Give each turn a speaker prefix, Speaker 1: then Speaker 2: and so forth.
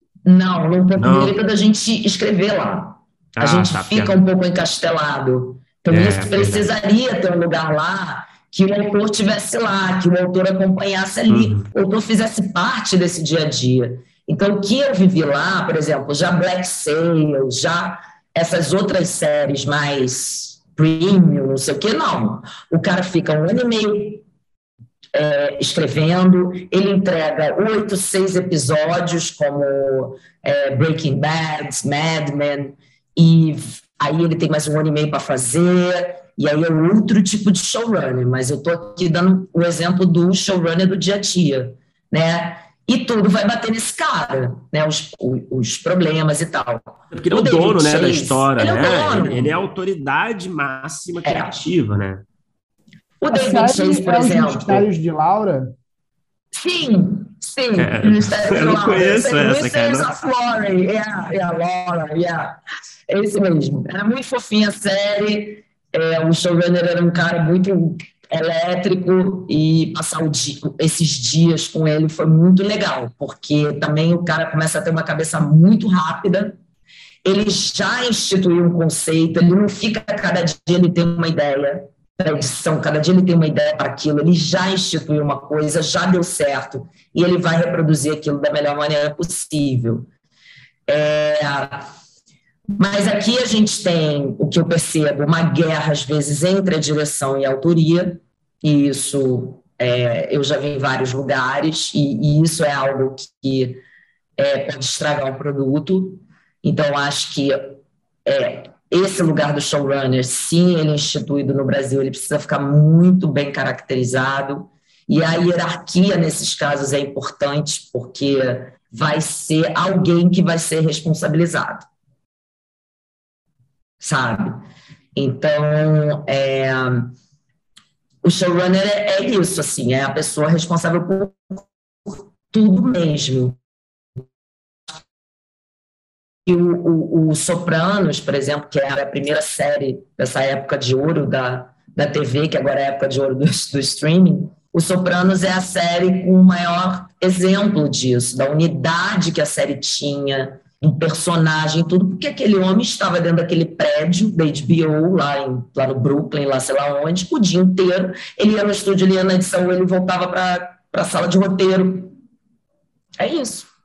Speaker 1: Não, não possibilita da gente escrever lá. A ah, gente tá, fica um pouco encastelado. Então, é, isso precisaria ter um lugar lá que o autor tivesse lá, que o autor acompanhasse ali, uhum. o autor fizesse parte desse dia a dia. Então, o que eu vivi lá, por exemplo, já Black Sail, já essas outras séries mais premium, não sei o que, não. O cara fica um ano e meio é, escrevendo, ele entrega oito, seis episódios, como é, Breaking Bad, Mad Men, e aí ele tem mais um ano e meio para fazer, e aí é outro tipo de showrunner, mas eu estou aqui dando o exemplo do showrunner do dia a dia, né? E tudo vai bater nesse cara, né? Os, os problemas e tal.
Speaker 2: É porque ele é o, dono, né, da história, ele né? É ele, ele, é a autoridade máxima é. criativa, é. né?
Speaker 1: O David Chase, por é exemplo. Os
Speaker 3: mistérios de Laura?
Speaker 1: Sim, sim. É,
Speaker 2: eu não conheço essa,
Speaker 1: cara. of Lauren, yeah, yeah, Laura, yeah. É esse mesmo. Era muito fofinha a série. É, o showrunner era um cara muito elétrico e passar dia, esses dias com ele foi muito legal, porque também o cara começa a ter uma cabeça muito rápida. Ele já instituiu um conceito, ele não fica cada dia ele tem uma ideia para edição, cada dia ele tem uma ideia para aquilo, ele já instituiu uma coisa, já deu certo, e ele vai reproduzir aquilo da melhor maneira possível. É, mas aqui a gente tem o que eu percebo, uma guerra, às vezes, entre a direção e a autoria, e isso é, eu já vi em vários lugares, e, e isso é algo que é, pode estragar o produto. Então, acho que é, esse lugar do showrunner, sim, ele é instituído no Brasil, ele precisa ficar muito bem caracterizado, e a hierarquia nesses casos é importante, porque vai ser alguém que vai ser responsabilizado. Sabe? Então, é, o showrunner é, é isso, assim, é a pessoa responsável por tudo mesmo. E o, o, o, Sopranos, por exemplo, que era a primeira série dessa época de ouro da, da TV, que agora é a época de ouro do, do streaming, o Sopranos é a série com o maior exemplo disso, da unidade que a série tinha, um personagem, tudo, porque aquele homem estava dentro daquele prédio da HBO, lá, em, lá no Brooklyn, lá sei lá onde, o dia inteiro. Ele ia no estúdio, ele ia na edição, ele voltava para a sala de roteiro. É isso.